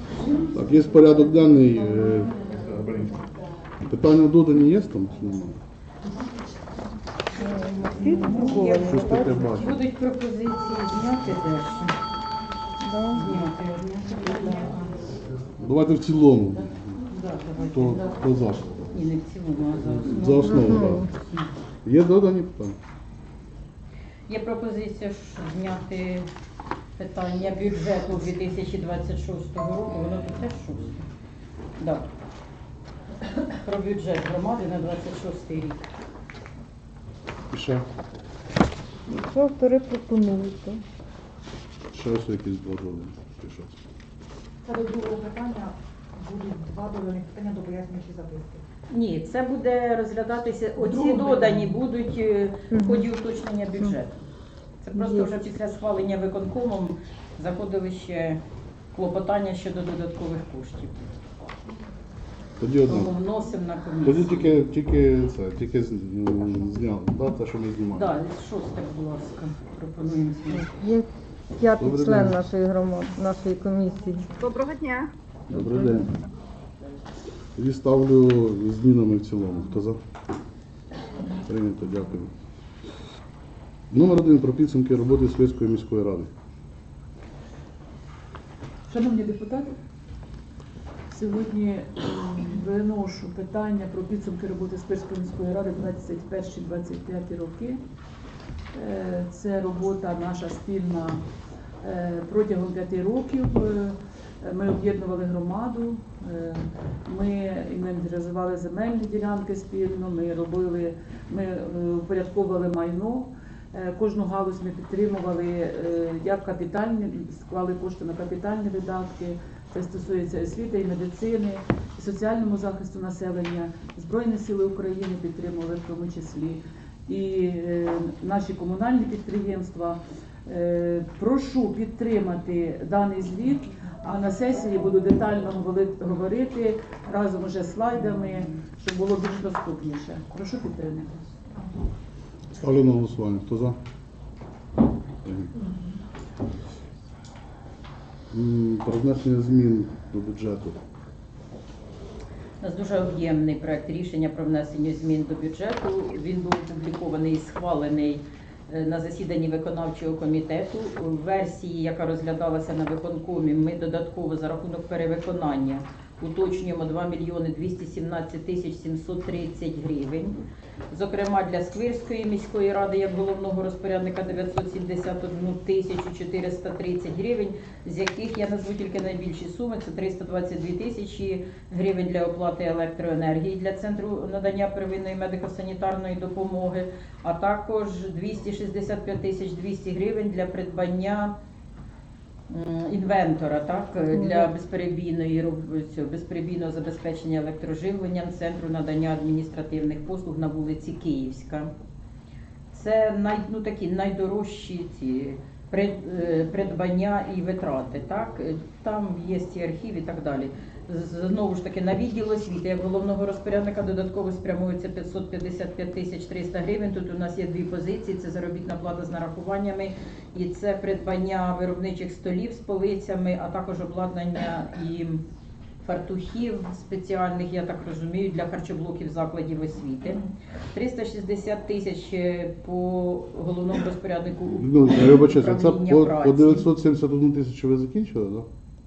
Так, є порядок денний. е, Питання додані є там? чи немає? Таке. Будуть пропозиції зняти далі. Зняти, зняти. Давайте в цілому. Хто, хто за? Ні, не в цілому, а за За основу. основу, так. Є додані питання? Є пропозиція ж зняти питання бюджету 2026 року, воно тут теж шосте. Да. Про бюджет громади на 26 рік. І ще? Що автори пропонують? то? Ще ось якісь. Чи що? Це до другого питання будуть два доданих питання до пояснюючої записки. Ні, це буде розглядатися, оці Друге. додані будуть е, в ході уточнення бюджету. Це просто вже після схвалення виконкомом заходили ще клопотання щодо додаткових коштів. Тоді одне. Тому вносимо на Тоді комісію. тільки, тільки це, тільки з- м, зняли, да, те, що ми знімаємо. Так, шосте, будь ласка, пропонуємо змінити. Є п'ятий Добрий член день. нашої громади, нашої комісії. Доброго дня. Добрий день. Тоді ставлю з змінами в цілому. Хто за? Прийнято, дякую. Номер один про підсумки роботи Світської міської ради. Шановні депутати, сьогодні виношу питання про підсумки роботи Спирської міської ради 21-25 роки. Е, Це робота наша спільна е, протягом п'яти років. Е, Ми об'єднували громаду, е, ми інвентаризували земельні ділянки спільно, ми робили, ми е, упорядковували майно. Е, Кожну галузь ми підтримували е, як капітальні, склали кошти на капітальні видатки. Це стосується освіти і медицини, і соціальному захисту населення, Збройні сили України підтримували в тому числі, і е, наші комунальні підприємства. Прошу підтримати даний звіт, а на сесії буду детально говорити разом уже з слайдами, щоб було більш доступніше. Прошу підтримати. Ставлю на голосування. Хто за? Про внесення змін до бюджету. У нас дуже об'ємний проект рішення про внесення змін до бюджету. Він був опублікований і схвалений е, на засіданні виконавчого комітету. У версії, яка розглядалася на виконкомі, ми додатково за рахунок перевиконання уточнюємо 2 мільйони 217 тисяч 730 гривень. Зокрема, для Сквирської міської ради як головного розпорядника 971 тисячу 430 гривень, з яких я назву тільки найбільші суми. Це 322 тисячі гривень для оплати електроенергії для центру надання первинної медико-санітарної допомоги, а також 265 тисяч 200 гривень для придбання інвентора, так для безперебійної безперебійного забезпечення електроживленням центру надання адміністративних послуг на вулиці Київська. Це най, ну, такі найдорожчі ці е, придбання і витрати. Так? Е, Там є ці архів і так далі. Знову ж таки, на відділ освіти, як головного розпорядника, додатково спрямується 555 тисяч 300 гривень. Тут у нас є дві позиції: це заробітна плата з нарахуваннями і це придбання виробничих столів з полицями, а також обладнання і фартухів спеціальних, я так розумію, для харчоблоків закладів освіти. 360 тисяч по головному розпоряднику Ну, я вибачаюся, це по, по 971 тисячу ви закінчили, так? Да,